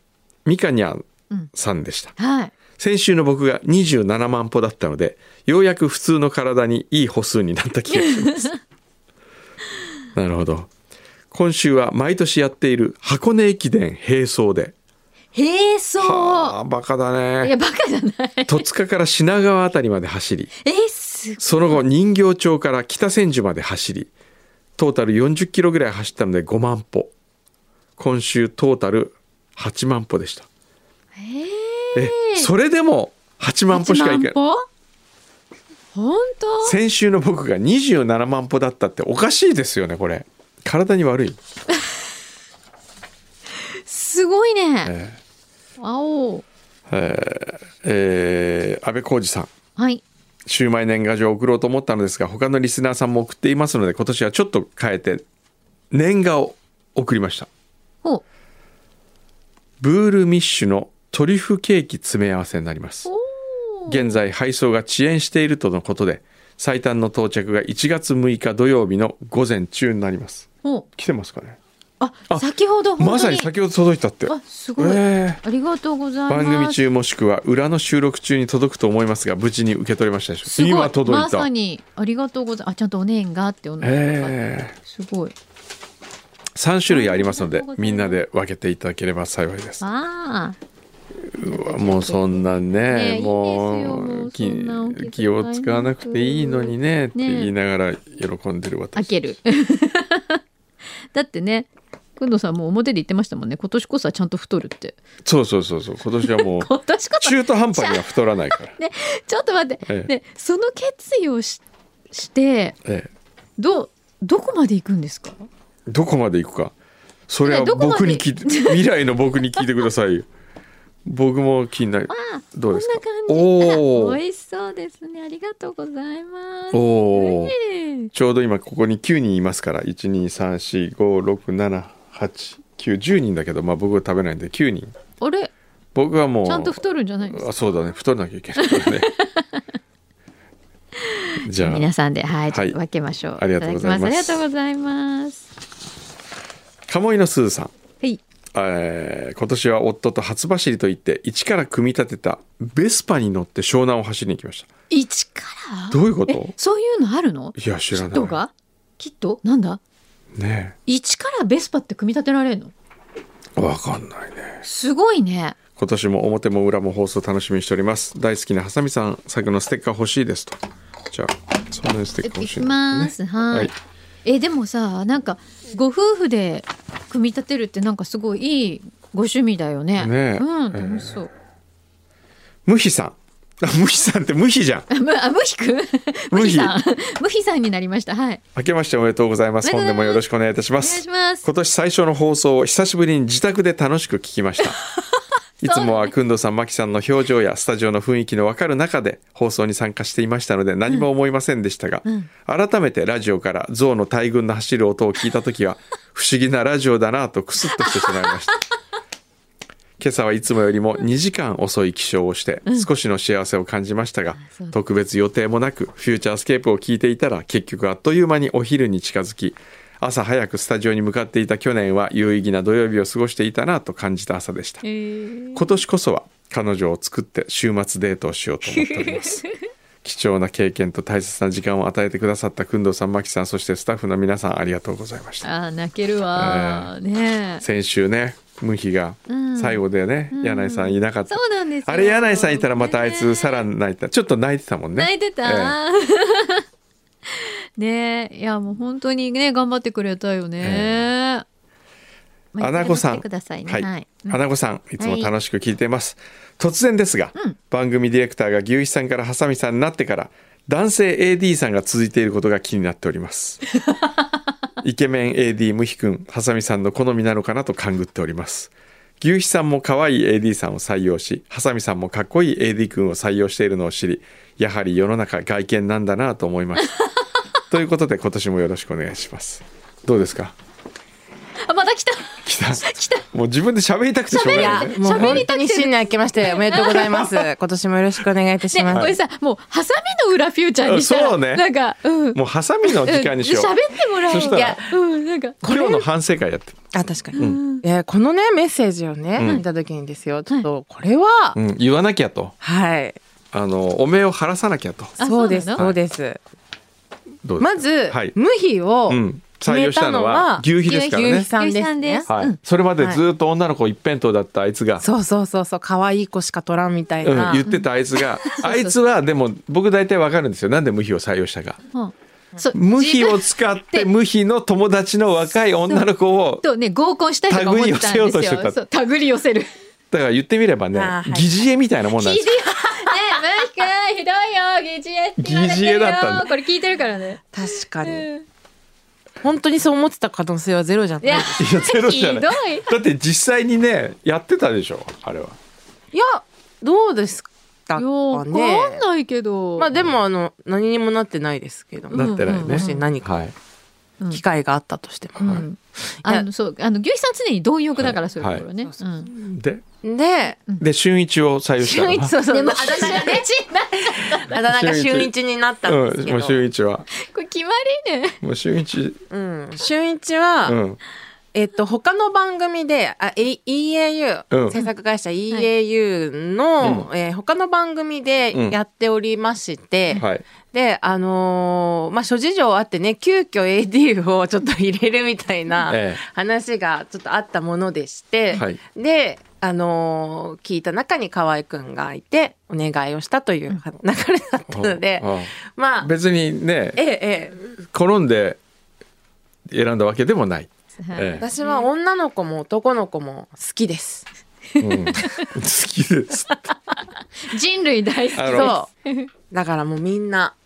ミカニャンさんでした、 はい先週の僕が27万歩だったのでようやく普通の体にいい歩数になった気がします なるほど今週は毎年やっている箱根駅伝並走でへえそあーバカだういねやバカじゃない 戸塚から品川あたりまで走りえすその後人形町から北千住まで走りトータル40キロぐらい走ったので5万歩今週トータル8万歩でしたええそれでも8万歩しか行けない本当先週の僕が27万歩だったっておかしいですよねこれ体に悪い、すごいねえあおーえー安倍浩二さんはいシューマイ年賀状を送ろうと思ったのですが他のリスナーさんも送っていますので今年はちょっと変えて年賀を送りましたおブールミッシュのトリュフケーキ詰め合わせになりますお現在配送が遅延しているとのことで最短の到着が1月6日土曜日の午前中になりますお来てますかねああ先ほど本当にまさに先ほど届いたってあすごい、えありがとうございま番す組中もしくは裏の収録中に届くと思いますが無事に受け取れましたでしょうすごい今届いまた、さにありがとうございますあちゃんとおねんがっておねんがええすごい3種類ありますのあでりがとうございますみんなで分けていただければ幸いですわあうわもうそんなねねえいいですよももううそんなお気遣いな気く気を使わなくていいのにねってねえ言いながら喜んでる開私 けるだってねくんどさんもう表で言ってましたもんね今年こそはちゃんと太るってそうそうそうそう今年はもう今年 こそ中途半端には太らない から、ねちょっと待って、ええねその決意をししてええ、どどこまで行くんですかどこまで行くかそれいはやどこまで僕に 聞いて未来の僕に聞いてくださいよ僕も気になるあどうですかこんな感じおあー美味しそうですねありがとうございますおおーええちょうど今ここに9人いますから12345678910人だけどまあ僕は食べないんで9人あれ僕はもうちゃんと太るんじゃないんですあかそうだね太らなきゃいけないから ねじゃ皆あさんでははい、いちょっと分けましょうありがとうございますただきありがとうございます鴨居のすずさんはいえー今年は夫と初走りといって一から組み立てたベスパに乗って湘南を走りに行きました一からどういうことそういうのあるのいや知キらットながキットなんだいね一からベスパって組み立てられるのえわかんないねすごいね今年も表も裏も放送楽しみにしております大好きなハサミさん作のステッカー欲しいですとじゃあそんなにステッカー行欲しいきんだます、は、はいいえでもさなんかご夫婦で組み立てるってなんかすごいいいご趣味だよね。ねえうん楽しそう。無比さんあ無比さんって無比じゃんあむあむひくんむむひひさん むひさんになりましたはい。明けましておめでとうございますおめ本でと年うもございよますろしくお願いいたしまお願いすします今年最初の放送を久しぶりに自宅で楽しく聞き ましたいつもはくんどさんまきさんの表情やスタジオの雰囲気のわかる中で放送に参加していましたので何も思いませんでしたが、うん改めてラジオから象の大群の走る音を聞いた時は不思議なラジオだなとクスッとしてしまいました今朝はいつもよりも2時間遅い起床をして少しの幸せを感じましたが、そう特別予定もなくフューチャースケープを聞いていたら結局あっという間にお昼に近づき朝早くスタジオに向かっていた去年は有意義な土曜日を過ごしていたなと感じた朝でしたえー今年こそは彼女を作って週末デートをしようと思っております 貴重な経験と大切な時間を与えてくださった工藤さん真木さんそしてスタッフの皆さんありがとうございましたあー泣けるわー、ねえ先週ねムヒがうん最後でね、柳井さんいなかった、そうなんですよあれ柳井さんいたらまたあいねつえさらに泣いたちょっと泣いてたもんね泣いてた、ええ ねえいやもう本当にね頑張ってくれたよね、まあアナゴさいっん、ぱい来てくださいねはい、はいうんアナゴさん、いつも楽しく聞いています。突然ですが、番組ディレクターが牛一さんからハサミさんになってから、男性 AD さんが続いていることが気になっており ます。イケメン AD ムヒ君、ハサミさんの好みなのかなと勘ぐっております。牛皮さんも可愛い AD さんを採用し、ハサミさんもかっこいい AD 君を採用しているのを知り、やはり世の中外見なんだなと思い ました。ということで今年もよろしくお願いします。どうですかあまた 来た来た。来たもう自分で喋りたくてしょうが喋りなたい、ね。くもう喋本り当たくにて新年明けましておめでとうございま す。今年もよろしくお願いいたしね、まこす。れさもうハサミの裏フューチャーにしたらそうねなんかうんもうハサミの時間にしよう。うんで喋ってもらおうそしたらいやうんなんか今日の反省会やって。あ、確かに。えーこのね、メッセージをね、見た時にですよ、ちょっと、これは、うん、言わなきゃと。はい。あの、お目を晴らさなきゃと。あそうです、そうなそのうです。どうですかまずはい、。無比をうん。採用したのは、決牛皮たのはですからめたね牛のは、牛皮。さんで皮さすんねで。すはういん。それまでずっと女の子一辺倒だったあいつが、そうそうそうそう、可愛い子しか取らんみたいうんな。言ってたあいつが、あいつはでも僕大体わかるんですよ。なんで無比を採用したか。うんそう無比自を分使って無比の友達の若い女の子を、とね合コンしたいとか思ってたんです手繰り寄せよようとしてたそう手繰り 寄せるねだから言ってみればねあー、はい疑似絵みたいなもんなんですよ。えムヒ君ひどいよ疑似絵って言われてる疑似絵よだったんだこれ聞いてるからね確かうに。ん本当にそう思ってた可能性はゼロじゃない い。いやいや、ゼロじゃない。ひどだいって実際にね、やってたでしょ、あれは。や、どうですかよかくわかんね。ないけど、まあでも、あの、何にもなってないですけどんなってないね。もし何かはい。うん機会があったとしてうも。ん、あのそうあの牛肥さん常に貪欲だから、そういうところね、はいうん で、で、で、俊一を採用したの。俊一、そうそう、でもあ私はねちなだ名が俊一になったんですうん、けもどう、俊一は。これ決まりねもう俊一。うん、俊一は、うん。えっと、他の番組で、あ、え EAU、うん制作会社 EAU の、えー他の番組うんでやっておりまして、はい。で、あのーまあ、諸事情あってね、急遽 AD をちょっと入れるみたいなええ話がちょっとあったものでして、はいで、あのー聞いた中に河合くんがいて、お願いをしたという流れだったので、あまああ、別にねえ、え、ええ、転んで選んだわけでもない。え私は女の子も男の子も好きです。えうん 好きです。人類大好きあのそう。だからもうみんな